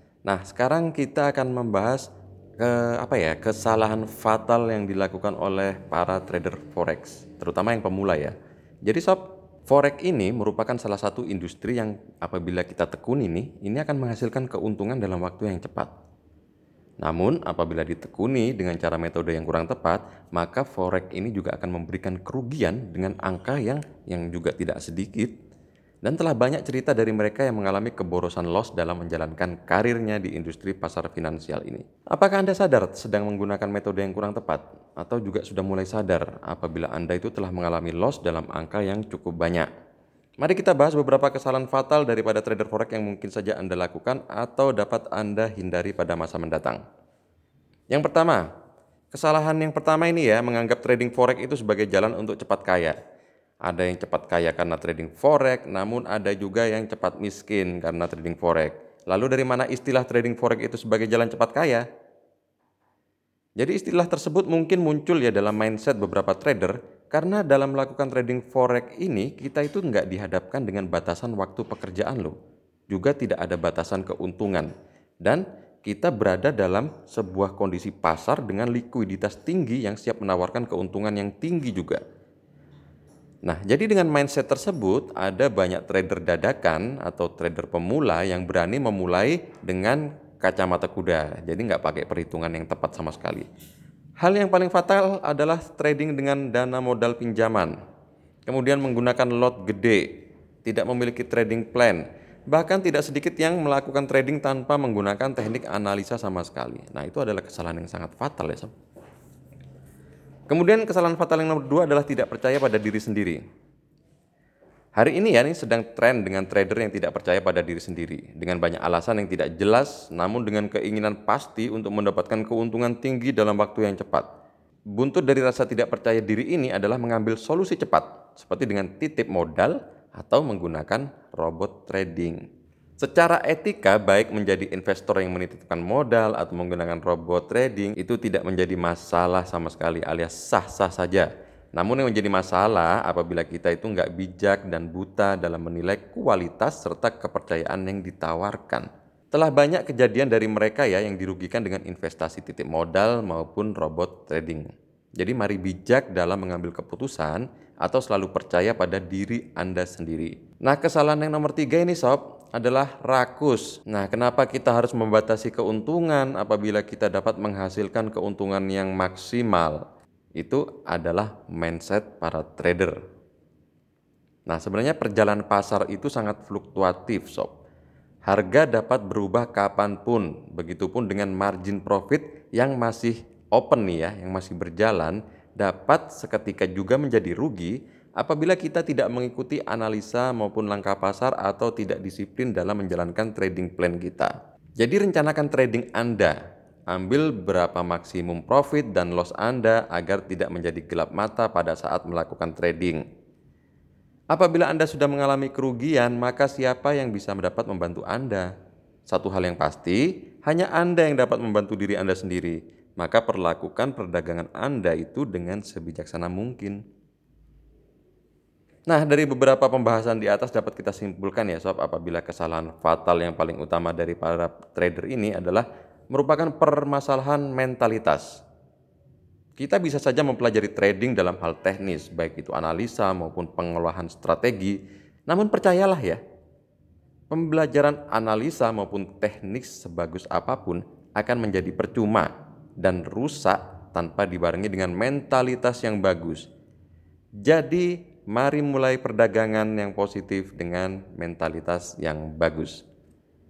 Nah, sekarang kita akan membahas ke apa ya, kesalahan fatal yang dilakukan oleh para trader forex, terutama yang pemula ya. Jadi sob, forex ini merupakan salah satu industri yang apabila kita tekuni nih, ini akan menghasilkan keuntungan dalam waktu yang cepat. Namun, apabila ditekuni dengan cara metode yang kurang tepat, maka forex ini juga akan memberikan kerugian dengan angka yang yang juga tidak sedikit dan telah banyak cerita dari mereka yang mengalami keborosan loss dalam menjalankan karirnya di industri pasar finansial ini. Apakah Anda sadar sedang menggunakan metode yang kurang tepat? Atau juga sudah mulai sadar apabila Anda itu telah mengalami loss dalam angka yang cukup banyak? Mari kita bahas beberapa kesalahan fatal daripada trader forex yang mungkin saja Anda lakukan atau dapat Anda hindari pada masa mendatang. Yang pertama, kesalahan yang pertama ini ya, menganggap trading forex itu sebagai jalan untuk cepat kaya. Ada yang cepat kaya karena trading forex, namun ada juga yang cepat miskin karena trading forex. Lalu dari mana istilah trading forex itu sebagai jalan cepat kaya? Jadi istilah tersebut mungkin muncul ya dalam mindset beberapa trader karena dalam melakukan trading forex ini kita itu nggak dihadapkan dengan batasan waktu pekerjaan loh. Juga tidak ada batasan keuntungan. Dan kita berada dalam sebuah kondisi pasar dengan likuiditas tinggi yang siap menawarkan keuntungan yang tinggi juga. Nah, jadi dengan mindset tersebut ada banyak trader dadakan atau trader pemula yang berani memulai dengan kacamata kuda. Jadi nggak pakai perhitungan yang tepat sama sekali. Hal yang paling fatal adalah trading dengan dana modal pinjaman. Kemudian menggunakan lot gede, tidak memiliki trading plan, bahkan tidak sedikit yang melakukan trading tanpa menggunakan teknik analisa sama sekali. Nah, itu adalah kesalahan yang sangat fatal ya, sob. Kemudian kesalahan fatal yang nomor dua adalah tidak percaya pada diri sendiri. Hari ini ya ini sedang tren dengan trader yang tidak percaya pada diri sendiri dengan banyak alasan yang tidak jelas namun dengan keinginan pasti untuk mendapatkan keuntungan tinggi dalam waktu yang cepat. Buntut dari rasa tidak percaya diri ini adalah mengambil solusi cepat seperti dengan titip modal atau menggunakan robot trading. Secara etika, baik menjadi investor yang menitipkan modal atau menggunakan robot trading itu tidak menjadi masalah sama sekali alias sah-sah saja. Namun yang menjadi masalah apabila kita itu nggak bijak dan buta dalam menilai kualitas serta kepercayaan yang ditawarkan. Telah banyak kejadian dari mereka ya yang dirugikan dengan investasi titip modal maupun robot trading. Jadi mari bijak dalam mengambil keputusan atau selalu percaya pada diri Anda sendiri. Nah kesalahan yang nomor tiga ini sob, adalah rakus. Nah, kenapa kita harus membatasi keuntungan apabila kita dapat menghasilkan keuntungan yang maksimal? Itu adalah mindset para trader. Nah, sebenarnya perjalanan pasar itu sangat fluktuatif, sob. Harga dapat berubah kapan pun, begitupun dengan margin profit yang masih open nih ya, yang masih berjalan, dapat seketika juga menjadi rugi apabila kita tidak mengikuti analisa maupun langkah pasar atau tidak disiplin dalam menjalankan trading plan kita. Jadi rencanakan trading Anda, ambil berapa maksimum profit dan loss Anda agar tidak menjadi gelap mata pada saat melakukan trading. Apabila Anda sudah mengalami kerugian, maka siapa yang bisa mendapat membantu Anda? Satu hal yang pasti, hanya Anda yang dapat membantu diri Anda sendiri. Maka perlakukan perdagangan Anda itu dengan sebijaksana mungkin. Nah, dari beberapa pembahasan di atas dapat kita simpulkan ya sob, apabila kesalahan fatal yang paling utama dari para trader ini adalah merupakan permasalahan mentalitas. Kita bisa saja mempelajari trading dalam hal teknis, baik itu analisa maupun pengelolaan strategi. Namun percayalah ya, pembelajaran analisa maupun teknik sebagus apa pun akan menjadi percuma dan rusak tanpa dibarengi dengan mentalitas yang bagus. Jadi mari mulai perdagangan yang positif dengan mentalitas yang bagus.